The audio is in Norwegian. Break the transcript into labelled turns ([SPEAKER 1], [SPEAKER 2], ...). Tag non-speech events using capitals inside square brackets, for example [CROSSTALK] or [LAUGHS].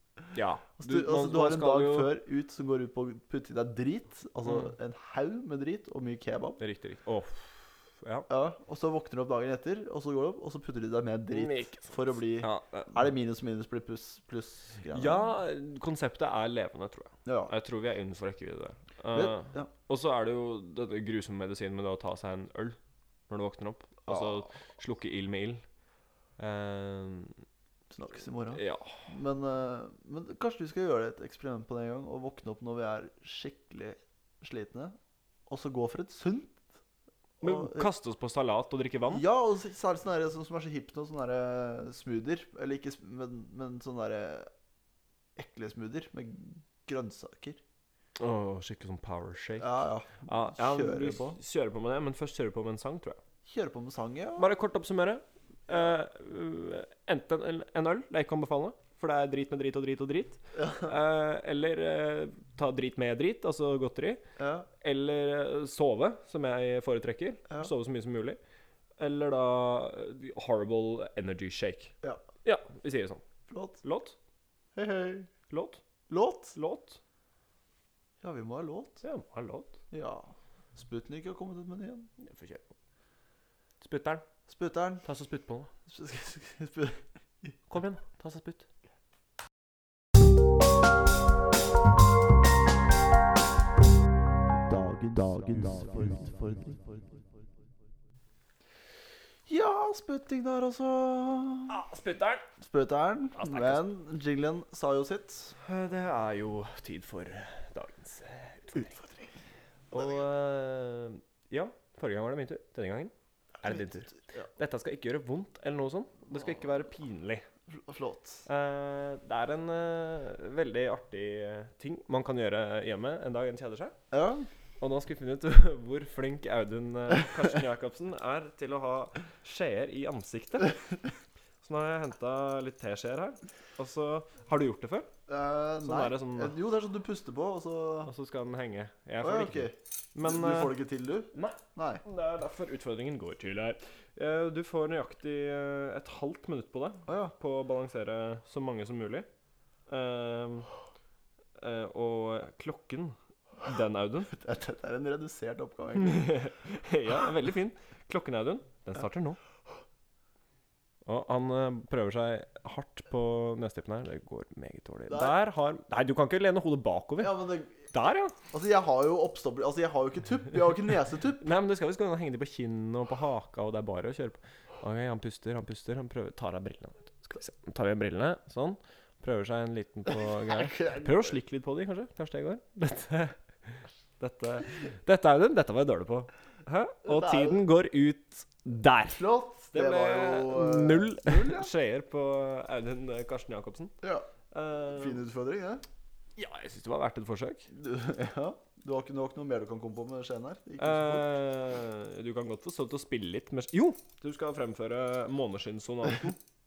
[SPEAKER 1] Ja.
[SPEAKER 2] Altså, du, altså,
[SPEAKER 1] man-
[SPEAKER 2] du
[SPEAKER 1] man
[SPEAKER 2] har en
[SPEAKER 1] skal
[SPEAKER 2] dag
[SPEAKER 1] jo- Mm.
[SPEAKER 2] før ut som går ut på å putte i deg drit. Altså en haug med drit og mye kebab.
[SPEAKER 1] Riktig, riktig. Åh, ja.
[SPEAKER 2] Ja, Og så våkner du opp dagen etter, og så går du opp, og så putter du i deg mer drit.
[SPEAKER 1] Ikke
[SPEAKER 2] For å bli
[SPEAKER 1] Ja, eh,
[SPEAKER 2] Er det minus minus blir pluss pluss? greiene?
[SPEAKER 1] ja, konseptet er levende, tror jeg.
[SPEAKER 2] Ja.
[SPEAKER 1] Jeg tror vi er innenfor rekkevidde der.
[SPEAKER 2] Men,
[SPEAKER 1] Eh,
[SPEAKER 2] ja.
[SPEAKER 1] og så er det jo denne grusomme medisinen med det å ta seg en øl når du våkner opp. Og så slukke ild med ild. Eh,
[SPEAKER 2] Snakkes i morgen.
[SPEAKER 1] ja.
[SPEAKER 2] Men, eh, men kanskje vi skal gjøre et eksperiment på det en gang, og våkne opp når vi er skikkelig slitne, og så gå for et sunt?
[SPEAKER 1] Men
[SPEAKER 2] Og-
[SPEAKER 1] kaste oss på salat og drikke vann?
[SPEAKER 2] Ja, og s- særlig sånne der, sånn som er så hipt nå, sånne der, eh, smoothier. Eller ikke sm- sånn men, men sånne der, eh, ekle smoothier med grønnsaker.
[SPEAKER 1] Åh, skikkelig sånn power shake.
[SPEAKER 2] Ja, ja.
[SPEAKER 1] Ja, ja,
[SPEAKER 2] Kjører
[SPEAKER 1] vi
[SPEAKER 2] på.
[SPEAKER 1] Kjører på med det, men først kjører vi på med en sang, tror jeg.
[SPEAKER 2] Kjøre på med sang, ja.
[SPEAKER 1] Bare kort oppsummere. Eh, uh, enten en, en øl, det er ikke å anbefale, for det er drit med drit og drit og drit. Eh, eller eh, ta drit med drit, altså godteri.
[SPEAKER 2] ja.
[SPEAKER 1] Eller eh, sove, som jeg foretrekker.
[SPEAKER 2] Ja.
[SPEAKER 1] Sove så mye som mulig. Eller da eh, Horrible Energy Shake.
[SPEAKER 2] Ja.
[SPEAKER 1] Ja, vi sier det sånn.
[SPEAKER 2] Flott.
[SPEAKER 1] Låt,
[SPEAKER 2] Hei, hei.
[SPEAKER 1] låt,
[SPEAKER 2] Låt?
[SPEAKER 1] låt.
[SPEAKER 2] Ja, vi må ha låt.
[SPEAKER 1] Ja, må ha låt.
[SPEAKER 2] Ja. Sputnik har kommet ut med en igjen.
[SPEAKER 1] Jeg får kjøre på. Spytteren.
[SPEAKER 2] Sputter'n.
[SPEAKER 1] Ta så spytt på nå.
[SPEAKER 2] Sp-
[SPEAKER 1] Kom igjen, ta så spytt.
[SPEAKER 2] [LAUGHS] Ja, sputting der, altså.
[SPEAKER 1] Ja,
[SPEAKER 2] Ah,
[SPEAKER 1] spytteren.
[SPEAKER 2] Sputter'n.
[SPEAKER 1] Ja, snakkes.
[SPEAKER 2] Men jinglen sa jo sitt.
[SPEAKER 1] Eh, Det er jo tid for dagens eh, utfordring. Og eh, ja, forrige gang var det min tur. Denne gangen er det din tur.
[SPEAKER 2] Ja.
[SPEAKER 1] Dette skal ikke gjøre vondt eller noe sånt. Det skal ikke være pinlig.
[SPEAKER 2] Fl- Flott.
[SPEAKER 1] Eh, Det er en eh, veldig artig eh, ting man kan gjøre hjemme en dag en kjeder seg.
[SPEAKER 2] Ja. Eh,
[SPEAKER 1] Og nå skal vi finne ut [LAUGHS] hvor flink Audun eh, Karsten Jacobsen er til å ha skjeer i ansiktet. Så nå har jeg henta litt teskjeer her. Og så Har du gjort det før?
[SPEAKER 2] Eh,
[SPEAKER 1] Sånn
[SPEAKER 2] nei.
[SPEAKER 1] er det sånn-
[SPEAKER 2] Eh, Jo, det er sånn du puster på, og så
[SPEAKER 1] Og så skal den henge. Jeg
[SPEAKER 2] Å
[SPEAKER 1] får
[SPEAKER 2] ja,
[SPEAKER 1] det
[SPEAKER 2] OK.
[SPEAKER 1] ikke. Men
[SPEAKER 2] du, du får det ikke til, du?
[SPEAKER 1] eh, Nei.
[SPEAKER 2] Nei.
[SPEAKER 1] Det er derfor utfordringen går til her. Eh, Du får nøyaktig eh, et halvt minutt på deg
[SPEAKER 2] Å ja.
[SPEAKER 1] på å balansere så mange som mulig. Eh, eh, Og klokken, den Audun [LAUGHS]
[SPEAKER 2] Dette er en redusert oppgave, egentlig.
[SPEAKER 1] Ja, veldig fin. Klokken Audun, den starter nå. Og han eh, prøver seg hardt på nesetippen her. Det går meget dårlig.
[SPEAKER 2] Der.
[SPEAKER 1] Der. har Nei, du kan ikke lene hodet bakover.
[SPEAKER 2] Ja, men det,
[SPEAKER 1] Der, ja.
[SPEAKER 2] altså, jeg har jo oppstopper... Altså, jeg har jo ikke tupp. Jeg har jo ikke nesetupp.
[SPEAKER 1] Nei, men du skal visst kunne henge de på kinnet og på haka, og det er bare å kjøre på. Ok, Han puster, han puster, han prøver tar av brillene. vet du. Skal vi se. Han Tar av brillene, sånn. Prøver seg en liten
[SPEAKER 2] [LAUGHS]
[SPEAKER 1] på greier. Prøv å slikke litt på de, kanskje. Kanskje det går. Dette Dette, dette Audun, dette var jeg dårlig på. Hæ? Og
[SPEAKER 2] Det er jo-
[SPEAKER 1] tiden går ut der.
[SPEAKER 2] Flott.
[SPEAKER 1] Det ble
[SPEAKER 2] eh,
[SPEAKER 1] null
[SPEAKER 2] null, ja.
[SPEAKER 1] skjeer på Audun eh, Karsten Jacobsen.
[SPEAKER 2] Ja.
[SPEAKER 1] Eh,
[SPEAKER 2] Fin
[SPEAKER 1] [LAUGHS]
[SPEAKER 2] utfordring, det.
[SPEAKER 1] ja, jeg syns det var verdt et forsøk.
[SPEAKER 2] Du, ja. du, har ikke, du har ikke noe mer du kan komme på med skjeen her? Det gikk ikke så fort.
[SPEAKER 1] Eh, du kan godt få stå til å spille litt med Jo! Du skal fremføre Måneskinnssonaten.